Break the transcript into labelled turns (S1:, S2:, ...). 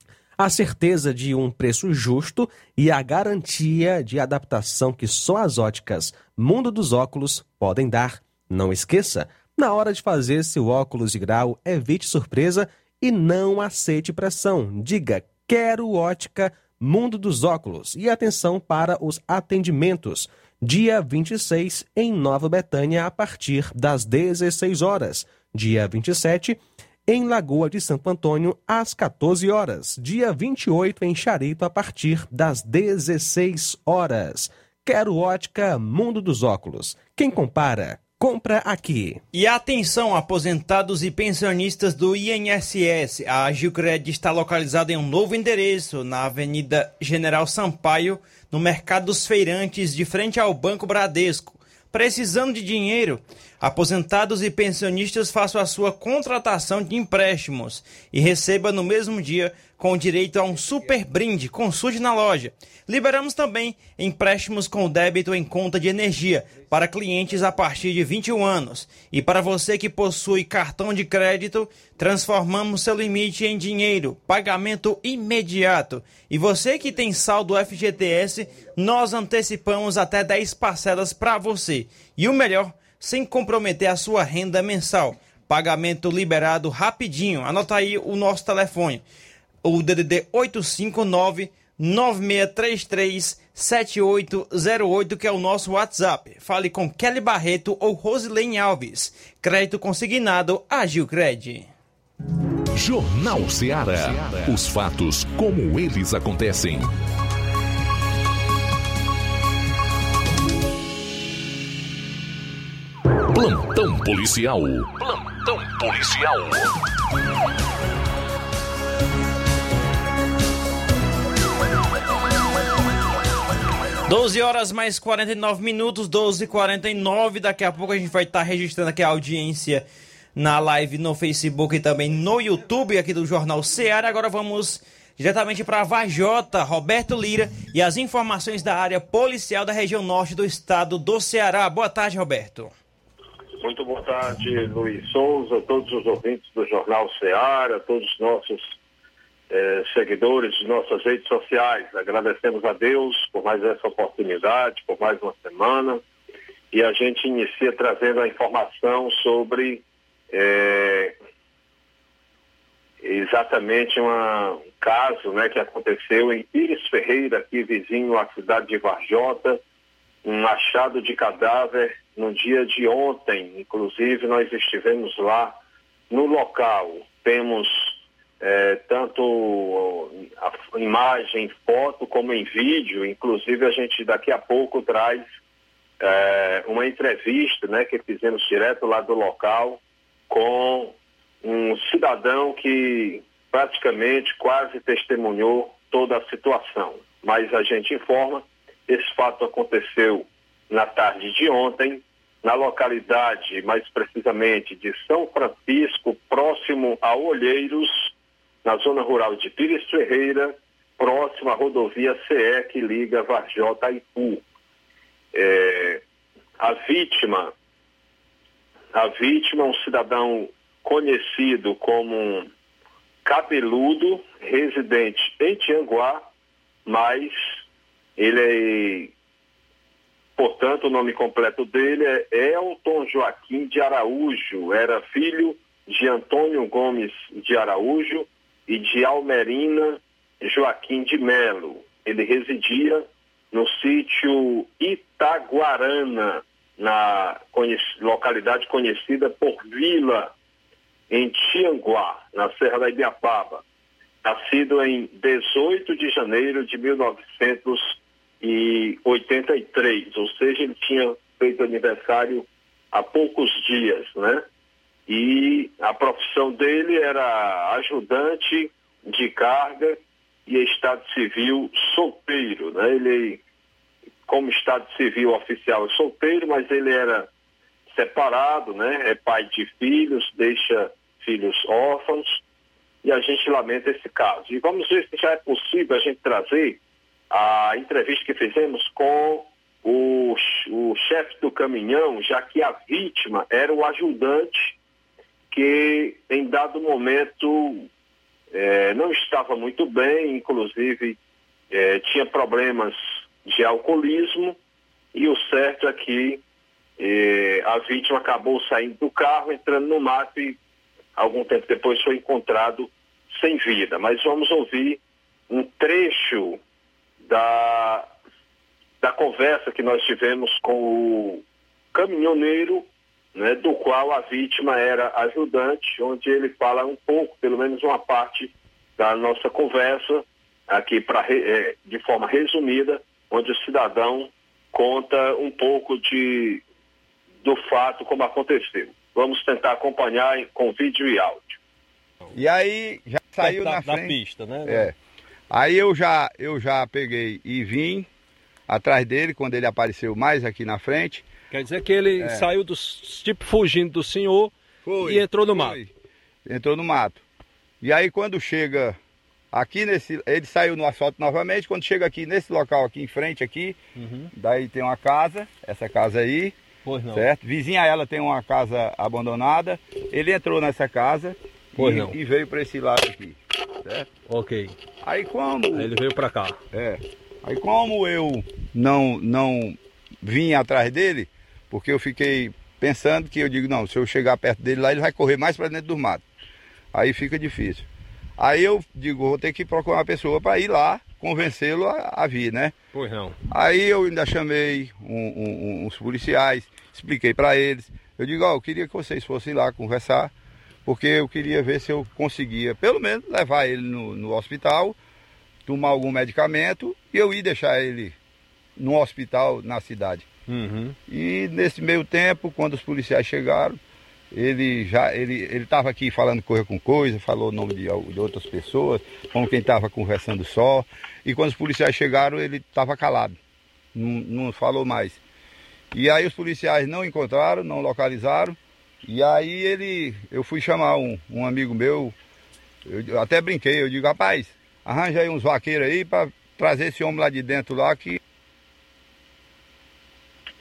S1: a certeza de um preço justo e a garantia de adaptação que só as óticas Mundo dos Óculos podem dar. Não esqueça, na hora de fazer seu óculos de grau, evite surpresa e não aceite pressão. Diga: quero ótica Mundo dos Óculos. E atenção para os atendimentos. Dia 26 em Nova Betânia a partir das 16 horas. Dia 27 em Lagoa de Santo Antônio às 14 horas. Dia 28 em Charito a partir das 16 horas. Quero ótica Mundo dos Óculos. Quem compara compra aqui.
S2: E atenção, aposentados e pensionistas do INSS. A Gilcred está localizada em um novo endereço, na Avenida General Sampaio, no Mercado dos Feirantes, de frente ao Banco Bradesco. Precisando de dinheiro? Aposentados e pensionistas façam a sua contratação de empréstimos e receba no mesmo dia com direito a um super brinde. Consulte na loja. Liberamos também empréstimos com débito em conta de energia para clientes a partir de 21 anos. E para você que possui cartão de crédito, transformamos seu limite em dinheiro, pagamento imediato. E você que tem saldo FGTS, nós antecipamos até 10 parcelas para você. E o melhor, sem comprometer a sua renda mensal. Pagamento liberado rapidinho. Anota aí o nosso telefone. O DDD 859 9633 7808, que é o nosso WhatsApp. Fale com Kelly Barreto ou Rosilene Alves. Crédito consignado Agilcred.
S3: Jornal Ceará. Os fatos como eles acontecem. Plantão policial. Plantão policial.
S2: 12 horas mais 49 minutos, 12 e 49 Daqui a pouco a gente vai estar tá registrando aqui a audiência na live no Facebook e também no YouTube aqui do Jornal Ceará. Agora vamos diretamente para Vajota, Roberto Lira e as informações da área policial da região norte do estado do Ceará. Boa tarde, Roberto.
S4: Muito boa tarde, Luiz Souza, todos os ouvintes do Jornal Ceará, todos os nossos eh, seguidores de nossas redes sociais. Agradecemos a Deus por mais essa oportunidade, por mais uma semana. E a gente inicia trazendo a informação sobre eh, exatamente uma, um caso né, que aconteceu em Pires Ferreira, aqui vizinho à cidade de Varjota, um achado de cadáver no dia de ontem. Inclusive, nós estivemos lá no local. Temos é, tanto a imagem, foto, como em vídeo. Inclusive, a gente daqui a pouco traz é, uma entrevista né, que fizemos direto lá do local com um cidadão que praticamente quase testemunhou toda a situação. Mas a gente informa, esse fato aconteceu na tarde de ontem, na localidade, mais precisamente de São Francisco, próximo a Olheiros, na zona rural de Pires Ferreira, próximo à rodovia CE que liga Varjota a Ipu. É, a vítima, a vítima é um cidadão conhecido como cabeludo, residente em Tianguá, mas ele é, portanto, o nome completo dele é Elton Joaquim de Araújo, era filho de Antônio Gomes de Araújo e de Almerina Joaquim de Melo. Ele residia no sítio Itaguarana, na localidade conhecida por Vila em Tianguá, na Serra da Ibiapaba, nascido em 18 de janeiro de 1983, ou seja, ele tinha feito aniversário há poucos dias, né? E a profissão dele era ajudante de carga e estado civil solteiro, né? Ele, como estado civil oficial, é solteiro, mas ele era separado, né? É pai de filhos, deixa filhos órfãos e a gente lamenta esse caso. E vamos ver se já é possível a gente trazer a entrevista que fizemos com o, o chefe do caminhão, já que a vítima era o ajudante que em dado momento é, não estava muito bem, inclusive é, tinha problemas de alcoolismo e o certo é que e a vítima acabou saindo do carro, entrando no mato e algum tempo depois foi encontrado sem vida. Mas vamos ouvir um trecho da, da conversa que nós tivemos com o caminhoneiro, né, do qual a vítima era ajudante, onde ele fala um pouco, pelo menos uma parte da nossa conversa, aqui pra, é, de forma resumida, onde o cidadão conta um pouco de do fato como aconteceu. Vamos tentar acompanhar com vídeo e áudio.
S5: E aí já saiu
S6: da,
S5: na
S6: da
S5: frente.
S6: pista, né?
S5: É. Aí eu já eu já peguei e vim atrás dele quando ele apareceu mais aqui na frente.
S6: Quer dizer que ele
S5: É.
S6: saiu do tipo fugindo do senhor
S5: Foi,
S6: e entrou no
S5: foi.
S6: mato.
S5: Entrou no mato. E aí quando chega aqui nesse, ele saiu no asfalto novamente, quando chega aqui nesse local aqui em frente aqui,
S6: Uhum.
S5: daí tem uma casa, essa casa aí,
S6: Pois não.
S5: certo? Vizinha a ela tem uma casa abandonada. Ele entrou nessa casa
S6: Pois
S5: e,
S6: não.
S5: e veio para esse lado aqui, certo?
S6: Ok.
S5: Aí como
S6: Aí ele veio pra cá.
S5: É. Aí como eu não não vim atrás dele, porque eu fiquei pensando que eu digo, não, se eu chegar perto dele lá, ele vai correr mais para dentro do mato. Aí fica difícil. Aí eu digo, vou ter que procurar uma pessoa para ir lá, convencê-lo a, a vir, né?
S6: Pois não.
S5: Aí eu ainda chamei um- um- uns policiais, expliquei para eles. Eu digo, ó, eu queria que vocês fossem lá conversar, porque eu queria ver se eu conseguia, pelo menos, levar ele no, no hospital, tomar algum medicamento e eu ir deixar ele no hospital na cidade.
S6: Uhum.
S5: E nesse meio tempo, quando os policiais chegaram, ele já ele ele estava aqui falando coisa com coisa, falou o nome de, de outras pessoas, como quem estava conversando só. E quando os policiais chegaram, ele estava calado, não, não falou mais. E aí os policiais não encontraram, não localizaram. E aí ele, eu fui chamar um, um amigo meu, eu até brinquei, eu digo, rapaz, arranja aí uns vaqueiros aí para trazer esse homem lá de dentro lá que